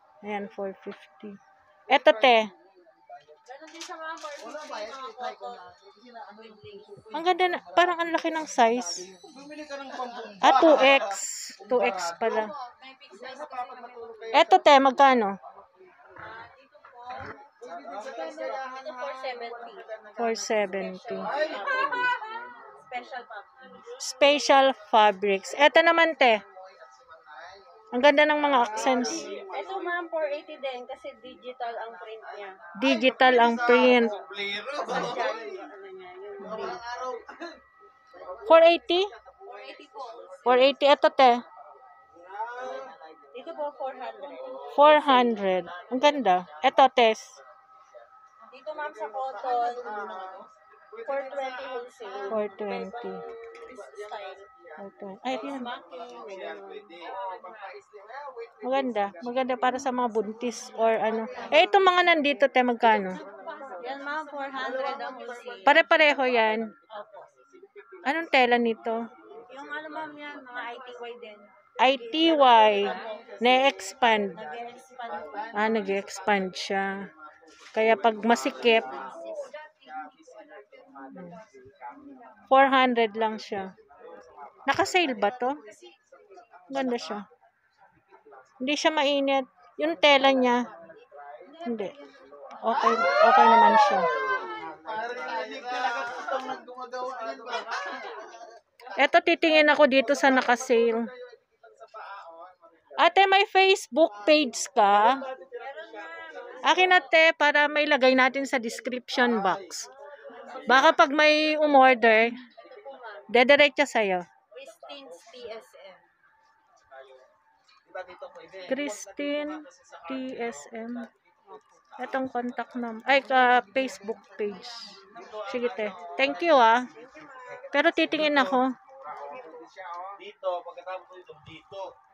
Ayan, 450. Eto, te. Ganon din sa mga 450 mga cotton. With lace. Ang ganda na, parang ang laki ng size. Ah, 2X. 2X pala. Eto, te, magkano? Ah, dito po, dito 470. 470. Special pa. Special fabrics. Eto naman, te. Ang ganda ng mga accents. Ito ma'am, 480 din kasi digital ang print niya. Digital ang print. Siya yung ano niya, yung print. 480? 480 po. 480. Eto, te. Dito po 400. 400. Ang ganda. Eto, tes. Dito ma'am sa cotton, ah, 420 wholesale. 420. 420. Ay, yan. Maganda. Maganda para sa mga buntis or ano. Eh, itong mga nandito, te, magkano? Yan ma'am, 400 ang wholesale. Pare-pareho yan. Anong tela nito? Yung ano ma'am yan, mga ITY din. ITY. Na-expand. Nag-expand. Ah, nag-expand siya. Kaya pag masikip, 400 lang siya. Naka-sale ba to? Ganda siya. Hindi siya mainit. Yung tela niya, hindi. Okay, okay naman siya. Eto, titingin ako dito sa naka-sale. Ate, may Facebook page ka? Akin na te, para may lagay natin sa description box. Baka pag may umorder, dediretso sa'yo. Christine's TSM. Christine TSM. Itong contact number. Ay, ka Facebook page. Sige te. Thank you ah. Pero titingin ako. Dito, pagkatapos dito, dito.